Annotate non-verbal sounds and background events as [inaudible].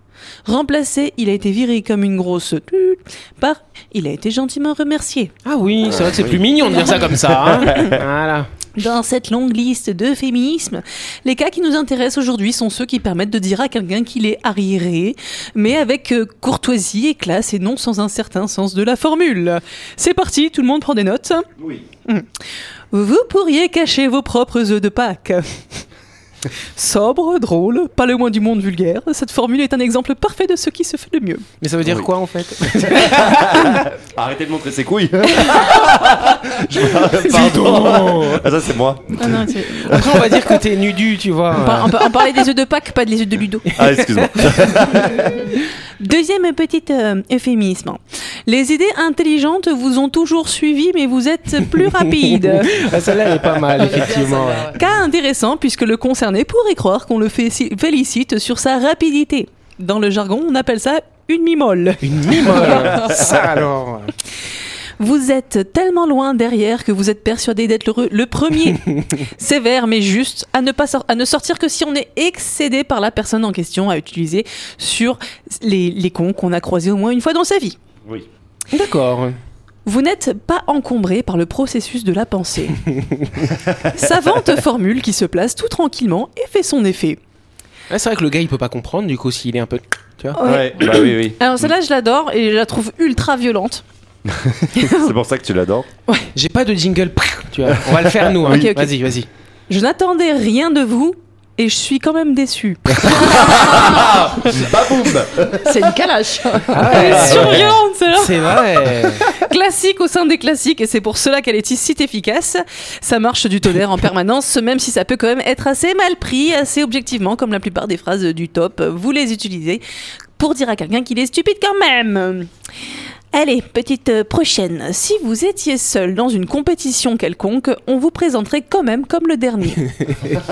Remplacer il a été viré comme une grosse tute par il a été gentiment remercié. Ah oui, c'est vrai que c'est plus mignon de dire ça comme ça. [laughs] hein. voilà. Dans cette longue liste d'euphémismes, les cas qui nous intéressent aujourd'hui sont ceux qui permettent de dire à quelqu'un qu'il est arriéré, mais avec euh, courtoisie et classe et non sans un certain sens de la formule. C'est parti, tout le monde prend des notes. Oui. Hmm. Vous pourriez cacher vos propres œufs de Pâques. [laughs] Sobre, drôle, pas le moins du monde vulgaire, cette formule est un exemple parfait de ce qui se fait de mieux. Mais ça veut dire Oui. quoi en fait Arrêtez de montrer ses couilles. [laughs] Je- Pardon. Ah, ça, c'est moi. Après, on va dire que t'es nudu, tu vois. On, par- on par- on parlait des œufs de Pâques, pas des œufs de Ludo. Ah, excuse-moi. Deuxième petit euh, euphémisme. Les idées intelligentes vous ont toujours suivi, mais vous êtes [laughs] plus rapide. Ah, Celle-là, elle est pas [laughs] mal, effectivement. ouais. Cas intéressant, puisque le concerné pourrait croire qu'on le fé- félicite sur sa rapidité. Dans le jargon, on appelle ça une mimole. Une mimole Ça alors Vous êtes tellement loin derrière que vous êtes persuadé d'être le, re- le premier. Sévère mais juste, à ne, pas sor- à ne sortir que si on est excédé par la personne en question à utiliser sur les, les cons qu'on a croisés au moins une fois dans sa vie. Oui. D'accord. Vous n'êtes pas encombré par le processus de la pensée. Savante formule qui se place tout tranquillement et fait son effet. Ah, c'est vrai que le gars il peut pas comprendre du coup s'il est un peu. Tu vois Ouais, bah oui, oui. Alors celle-là, je l'adore et je la trouve ultra violente. C'est pour ça que tu l'adores. J'ai pas de jingle. Tu vois, on va le faire nous. hein. Ok, ok. Vas-y, vas-y. Je n'attendais rien de vous et je suis quand même déçu. Bah boum C'est une calache. Ah, Elle est surviolente, celle-là. Euh, C'est vrai. Classique au sein des classiques et c'est pour cela qu'elle est si efficace. Ça marche du tonnerre en permanence, même si ça peut quand même être assez mal pris, assez objectivement, comme la plupart des phrases du top. Vous les utilisez pour dire à quelqu'un qu'il est stupide quand même. Allez, petite euh, prochaine. Si vous étiez seul dans une compétition quelconque, on vous présenterait quand même comme le dernier.